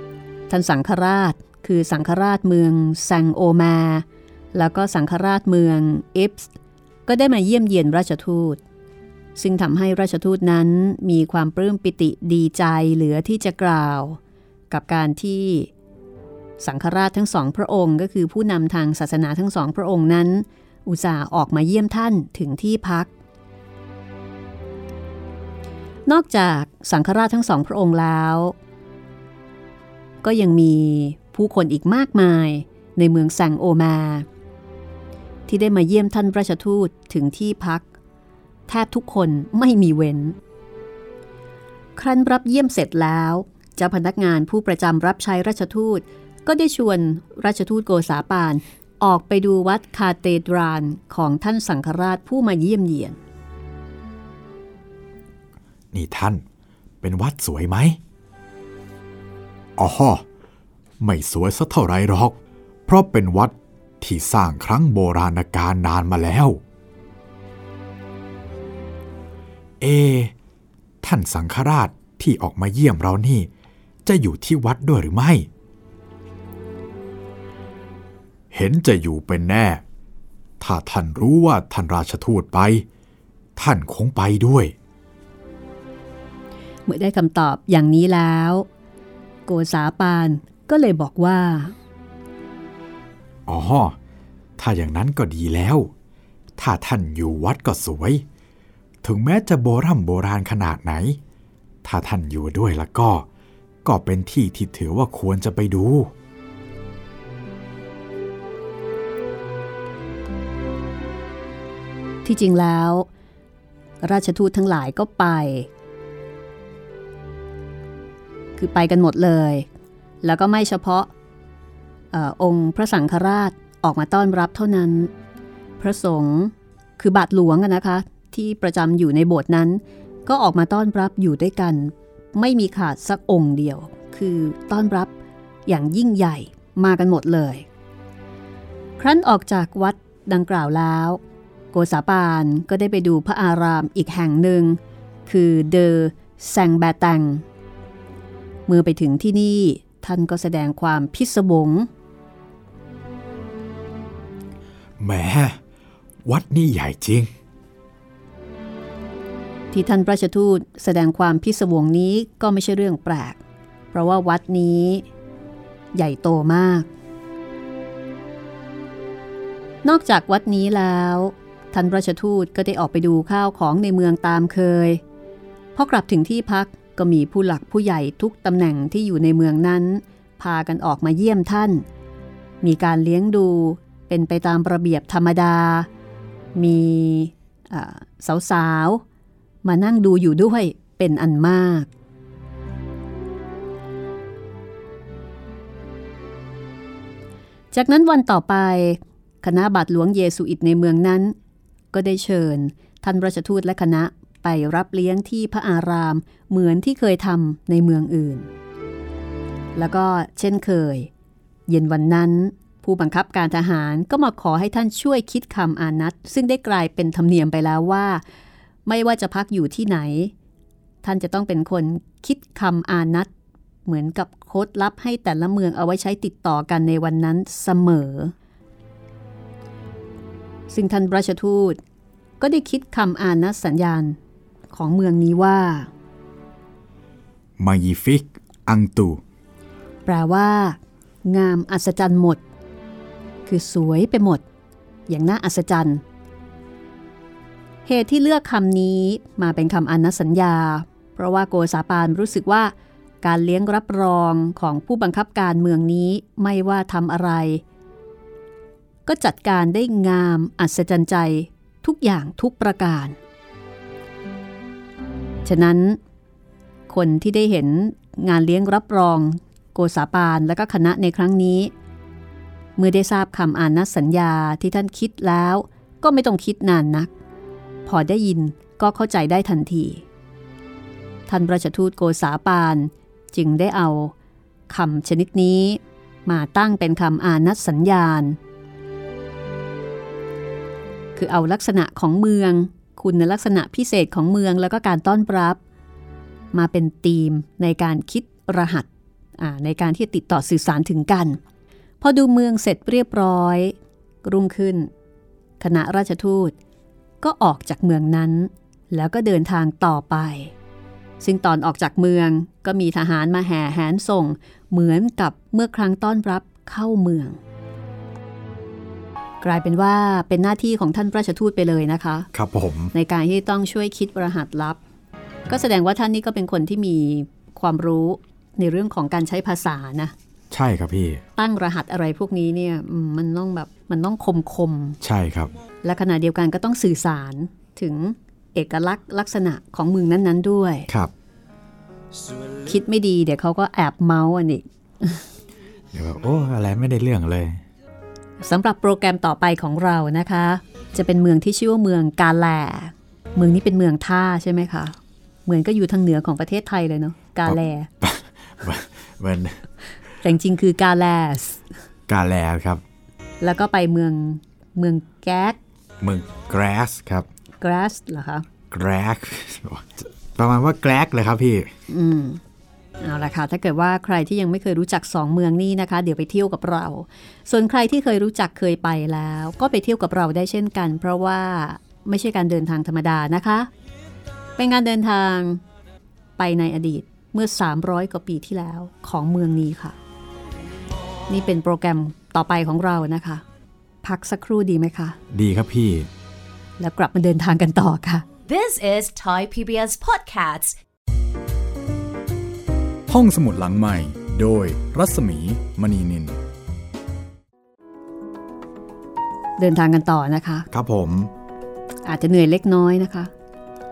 ท่านสังฆราชคือสังฆราชเมืองแซงโอมา แล้วก็สังฆราชเมืองอิปส์ก็ได้มาเยี่ยมเยียนราชทูต ซึ่งทำให้ราชทูตนั้นมีความปลื้มปิติดีใจเหลือที่จะกล่าว กับการที่สังฆราชทั้งสองพระองค์ ก็คือผู้นำทางศาสนาทั้งสองพระองค์นั้น อุตส่าห์ออกมาเยี่ยมท่านถึงที่พัก นอกจากสังฆราชทั้งสองพระองค์แล้ว ก็ยังมีผู้คนอีกมากมายในเมืองแซงโอมา ที่ได้มาเยี่ยมท่านราชทูตถึงที่พัก แทบทุกคนไม่มีเว้น ครั้นรับเยี่ยมเสร็จแล้ว เจ้าพนักงานผู้ประจำรับใช้ราชทูต ก็ได้ชวนราชทูตโกษาปานออกไปดูวัดคาเตดรานของท่านสังฆราชผู้มาเยี่ยมเยียน นี่ท่านเป็นวัดสวยไหมอ๋อไม่สวยสักเท่าไรหรอก เพราะเป็นวัดที่สร้างครั้งโบราณกาลนานมาแล้ว เอ ท่านสังฆราชที่ออกมาเยี่ยมเรานี่ จะอยู่ที่วัดด้วยหรือไม่ เห็นจะอยู่เป็นแน่ ถ้าท่านรู้ว่าท่านราชทูตไป ท่านคงไปด้วย เมื่อได้คำตอบอย่างนี้แล้ว โกษาปานก็เลยบอกว่า อ๋อ ถ้าอย่างนั้นก็ดีแล้ว ถ้าท่านอยู่วัดก็สวย ถึงแม้จะโบรำโบราณขนาดไหน ถ้าท่านอยู่ด้วยแล้วก็ ก็เป็นที่ที่ถือว่าควรจะไปดู ที่จริงแล้ว ราชทูตทั้งหลายก็ไป คือไปกันหมดเลย แล้วก็ไม่เฉพาะอองค์พระสังฆราชออกมาต้อนรับเท่านั้น พระสงฆ์คือบาทหลวงนะคะ ที่ประจำอยู่ในโบสถ์นั้น ก็ออกมาต้อนรับอยู่ด้วยกัน ไม่มีขาดสักองค์เดียว คือต้อนรับอย่างยิ่งใหญ่มากันหมดเลย ครั้นออกจากวัดดังกล่าวแล้ว โกษาปานก็ได้ไปดูพระอารามอีกแห่งหนึ่ง คือเดอแซงแบตัง เมื่อไปถึงที่นี่ท่านก็แสดงความพิศวงแหมวัดนี่ใหญ่จริง ที่ท่านราชทูตแสดงความพิศวงนี้ก็ไม่ใช่เรื่องแปลก เพราะว่าวัดนี้ ใหญ่โตมาก นอกจากวัดนี้แล้วท่านราชทูตก็ได้ออกไปดูข้าวของในเมืองตามเคย พอกลับถึงที่พักก็มีผู้หลักผู้ใหญ่ทุกตำแหน่งที่อยู่ในเมืองนั้น พากันออกมาเยี่ยมท่าน มีการเลี้ยงดูเป็นไปตามระเบียบธรรมดา มีสาวๆ มานั่งดูอยู่ด้วยเป็นอันมาก จากนั้นวันต่อไปคณะบาทหลวงเยสุอิตในเมืองนั้น ก็ได้เชิญท่านราชทูตและคณะไปรับเลี้ยงที่พระอารามเหมือนที่เคยทำในเมืองอื่น แล้วก็เช่นเคย เย็นวันนั้น ผู้บังคับการทหารก็มาขอให้ท่านช่วยคิดคำอานัตซึ่งได้กลายเป็นธรรมเนียมไปแล้วว่า ไม่ว่าจะพักอยู่ที่ไหน ท่านจะต้องเป็นคนคิดคำอานัตเหมือนกับโค้ดลับให้แต่ละเมืองเอาไว้ใช้ติดต่อกันในวันนั้นเสมอ ซึ่งท่านราชทูตก็ได้คิดคำอานัตสัญญาณของเมืองนี้ว่า Magnifique อังตูแปลว่า งามอัศจรรย์หมด คือสวยไปหมด อย่างน่าอัศจรรย์ เหตุที่เลือกคำนี้มาเป็นคำอนัสัญญา เพราะว่าโกษาปานรู้สึกว่า การเลี้ยงรับรองของผู้บังคับการเมืองนี้ไม่ว่าทำอะไร ก็จัดการได้งามอัศจรรย์ใจทุกอย่างทุกประการ ฉะนั้น คนที่ได้เห็นงานเลี้ยงรับรองโกษาปานและก็คณะในครั้งนี้ เมื่อได้ทราบคำอานัสัญญาที่ท่านคิดแล้ว ก็ไม่ต้องคิดนานนัก พอได้ยินก็เข้าใจได้ทันที ท่านราชทูตโกษาปานจึงได้เอาคำชนิดนี้ มาตั้งเป็นคำอานัสสัญญาณ คือเอาลักษณะของเมือง คุณลักษณะพิเศษของเมืองแล้วก็การต้อนรับ มาเป็นธีมในการคิดรหัสในการที่ติดต่อสื่อสารถึงกัน พอดูเมืองเสร็จเรียบร้อย รุ่งขึ้น คณะราชทูต ก็ออกจากเมืองนั้น แล้วก็เดินทางต่อไป ซึ่งตอนออกจากเมืองก็มีทหารมาแห่แหนส่ง เหมือนกับเมื่อครั้งต้อนรับเข้าเมือง กลายเป็นว่าเป็นหน้าที่ของท่านราชทูตไปเลยนะคะ ครับผมในการที่ต้องช่วยคิดรหัสลับ ก็แสดงว่าท่านนี่ก็เป็นคนที่มีความรู้ในเรื่องของการใช้ภาษานะใช่ครับพี่ ตั้งรหัสอะไรพวกนี้เนี่ยมันต้องแบบมันต้องคมคม ใช่ครับ และขณะเดียวกันก็ต้องสื่อสารถึงเอกลักษณ์ลักษณะของเมืองนั้น ๆ ด้วย ครับ คิดไม่ดีเดี๋ยวเขาก็แอบเมาส์อันอีกเดี๋ยวแบบโอ้อะไรไม่ได้เรื่องเลยสำหรับโปรแกรมต่อไปของเรานะคะ จะเป็นเมืองที่ชื่อว่าเมืองกาแล เมืองนี้เป็นเมืองท่าใช่ไหมคะ เหมือนก็อยู่ทางเหนือของประเทศไทยเลยเนาะกาแลเหมือนแต่จริงๆคือกาแลสกาแลครับ แล้วก็ไปเมืองเมืองแก๊ก เมืองแกรสครับกราสเหรอคะแกรกประมาณว่าแกรกเลยครับพี่อืมเอาละค่ะถ้าเกิดว่าใครที่ยังไม่เคยรู้จักสองเมืองนี้นะคะ เดี๋ยวไปเที่ยวกับเรา ส่วนใครที่เคยรู้จักเคยไปแล้ว ก็ไปเที่ยวกับเราได้เช่นกัน เพราะว่าไม่ใช่การเดินทางธรรมดานะคะ เป็นการเดินทางไปในอดีตเมื่อ 300 กว่าปีที่แล้วของเมืองนี้ค่ะ นี่เป็นโปรแกรมต่อไปของเรานะคะ พักสักครู่ดีไหมคะ ดีครับพี่ แล้วกลับมาเดินทางกันต่อค่ะ This is Thai PBS Podcasts. ห้องสมุดหลังใหม่ โดยรัศมีมณีนิน เดินทางกันต่อนะคะ ครับผม อาจจะเหนื่อยเล็กน้อยนะคะ